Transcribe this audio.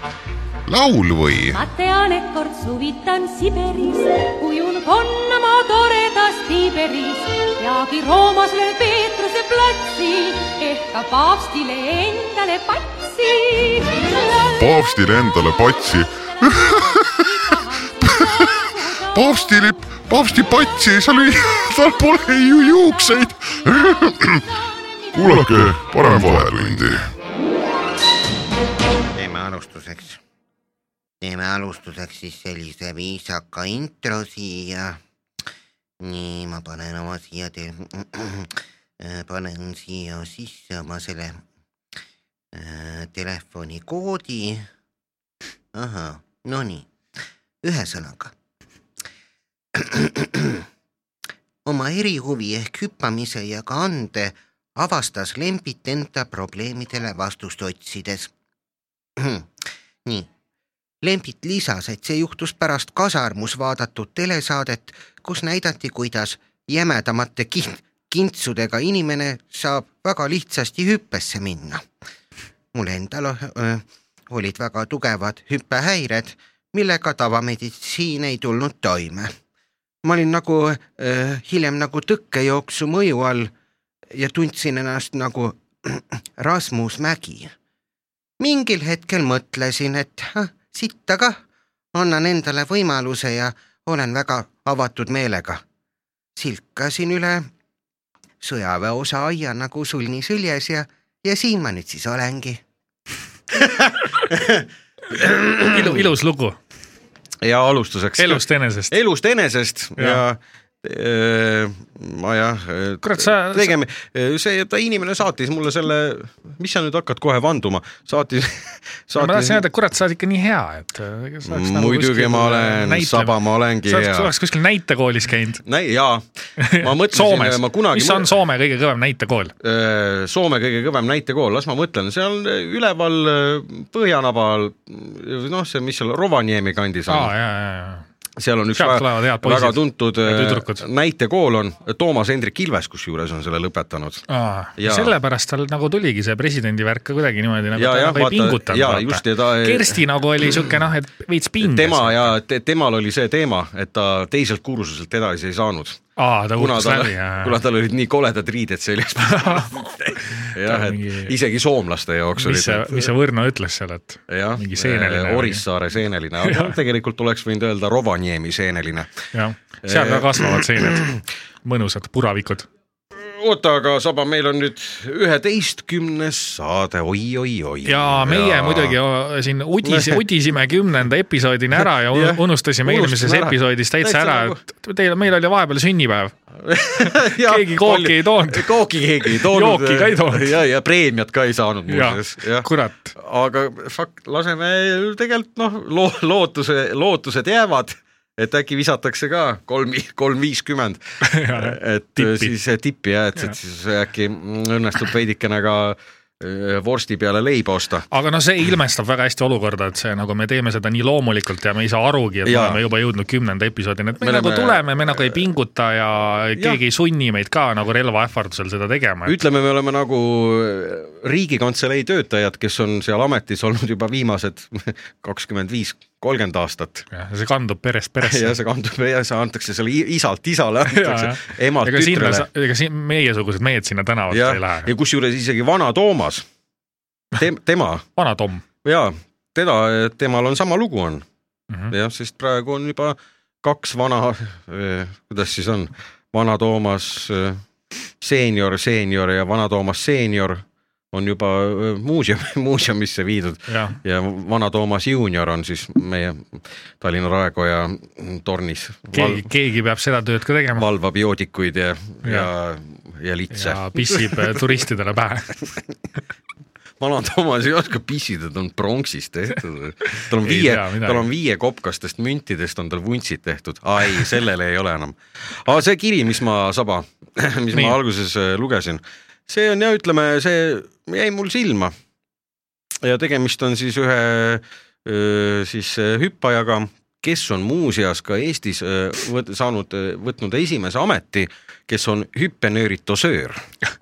laul või ? ma tean , et kord suvitan Siberis , ujun konnamaa toredas Tiberis . peagi Roomas löön Peetruse platsil , ehk ka paavstile endale patsi . paavstile endale patsi . paavstilipp , paavsti patsi , seal ei , tal pole ju juukseid . kuulake parem vahetundi . teeme alustuseks , teeme alustuseks siis sellise viisaka intro siia . nii , ma panen oma siia te- , panen siia sisse oma selle äh, telefonikoodi . ahah , no nii , ühesõnaga . oma erihuvi ehk hüppamise ja kande avastas Lembit enda probleemidele vastust otsides nii , Lembit lisas , et see juhtus pärast kasarmus vaadatud telesaadet , kus näidati , kuidas jämedamate kint- , kintsudega inimene saab väga lihtsasti hüppesse minna . mul endal öö, olid väga tugevad hüppehäired , millega tavameditsiin ei tulnud toime . ma olin nagu öö, hiljem nagu tõkkejooksu mõju all ja tundsin ennast nagu Rasmus Mägi mingil hetkel mõtlesin , et ah, sitta kah , annan endale võimaluse ja olen väga avatud meelega . silkasin üle sõjaväeosa aia nagu sulni süljes ja , ja siin ma nüüd siis olengi . ilu , ilus lugu ja alustuseks . elust enesest . elust enesest ja, Ja. ja öö, ma jah . Kurat, sa- tegeme , see , ta inimene saatis mulle selle , mis sa nüüd hakkad kohe vanduma , saatis , ma saatis tahtsin . öelda , kurat , sa oled ikka nii hea , et . äh, nagu muidugi ma olen saba , ma olengi sa oleks- hea sa . oleks kuskil näitekoolis käinud . näi- , jaa , ma mõtlesin Soomes , ma kunagi . mis on Soome kõige kõvem näitekool ? Soome kõige kõvem näitekool , las ma mõtlen , seal üleval äh, põhjanabal , noh , see , mis seal Rovaniemi kandis on aa , jaa , jaa , jaa . seal on üks Sealt väga, tulevad head poisid väga tuntud ja äh, tüdrukud. näitekool on , Toomas Hendrik Ilves kusjuures on selle lõpetanud . Aa, Jaa. ja sellepärast tal nagu tuligi see presidendi värk ka kuidagi niimoodi nagu Jaa, ta jah, nagu vaata- ei pingutanud . jaa, just, ja ta ei- Kersti nagu oli siuke noh , et veits pinges . tema ja te, temal oli see teema , et ta teiselt kursuselt edasi ei saanud . aa , ta kuna kukkus tal läbi , ja kuna , tal olid nii koledad riided seljas . jah , mingi- et isegi soomlaste jaoks mis see , olid mis see Võrno ütles seal , et jah äh, mingi seeneline , Orissaare seeneline , aga tegelikult oleks võinud öelda Rovaniemi seeneline . jah , seal ka kasvavad seened , mõnusad puravikud . oota , aga Saba , meil on nüüd üheteistkümnes saade oi, , oi-oi-oi . ja meie ja. muidugi o- siin udis , udisime kümnenda episoodini ära ja Jah. un- unustasime eelmises Unustasime ära. episoodis täitsa Täitsa ära , et nagu- teil , meil oli vahepeal sünnipäev . Ja, Keegi kooki palju- ei toonud. kooki keegi ei toonud . Jooki ka ei toonud. ja , ja preemiat ka ei saanud ja muuseas , jah . kurat , aga fuck , laseme tegelikult noh , loo- , lootuse , lootused jäävad , et äkki visatakse ka kolm , kolm viiskümmend . et äh, tippi. siis tippi jah , et , Ja. et siis äh, äkki õnnestub veidikene ka äh, vorsti peale leiba osta . aga noh , see ilmestab väga hästi olukorda , et see nagu me teeme seda nii loomulikult ja me ei saa arugi , et Jaa. me oleme juba jõudnud kümnenda episoodini , et me, Me me nagu oleme- tuleme , me nagu ei pinguta ja keegi ei sunni meid ka nagu relva ähvardusel seda tegema . ütleme , me oleme nagu Riigikantselei töötajad , kes on seal ametis olnud juba viimased kakskümmend viis , kolmkümmend aastat see kandub perest peresse . ja see kandub ja see antakse selle i- isalt isale , antakse emalt ega sinna tütrele ., ega siin meiesugused mehed sinna tänavale jah ei , lähe ja . kusjuures isegi vana Toomas , tem- , tema vana Tom jaa , teda , temal on sama lugu on mm . -hmm. jah , sest praegu on juba kaks vana , kuidas siis on , vana Toomas eh, seenior , seenior ja vana Toomas seenior on juba eh, muuseum , muuseumisse viidud jah , ja vana Toomas juunior on siis meie Tallinna Raekoja tornis val, keegi , keegi peab seda tööd ka tegema valvab joodikuid ja , ja, ja litse . ja pissib eh, turistidele pähe . vana Toomas ei oska pissida , ta on pronksist tehtud . tal on Ei viie , tea midagi. tal on viiekopkastest müntidest on tal vuntsid tehtud , aa ei , sellele ei ole enam . aga see kiri , mis ma saba , mis Nii. Nii. ma alguses äh, lugesin , see on ja ütleme , see jäi mul silma . ja tegemist on siis ühe öö, siis äh, hüppajaga , kes on muuseas ka Eestis öö, võt, äh, saanud , võtnud esimese ameti , kes on hüppenööritöösöör .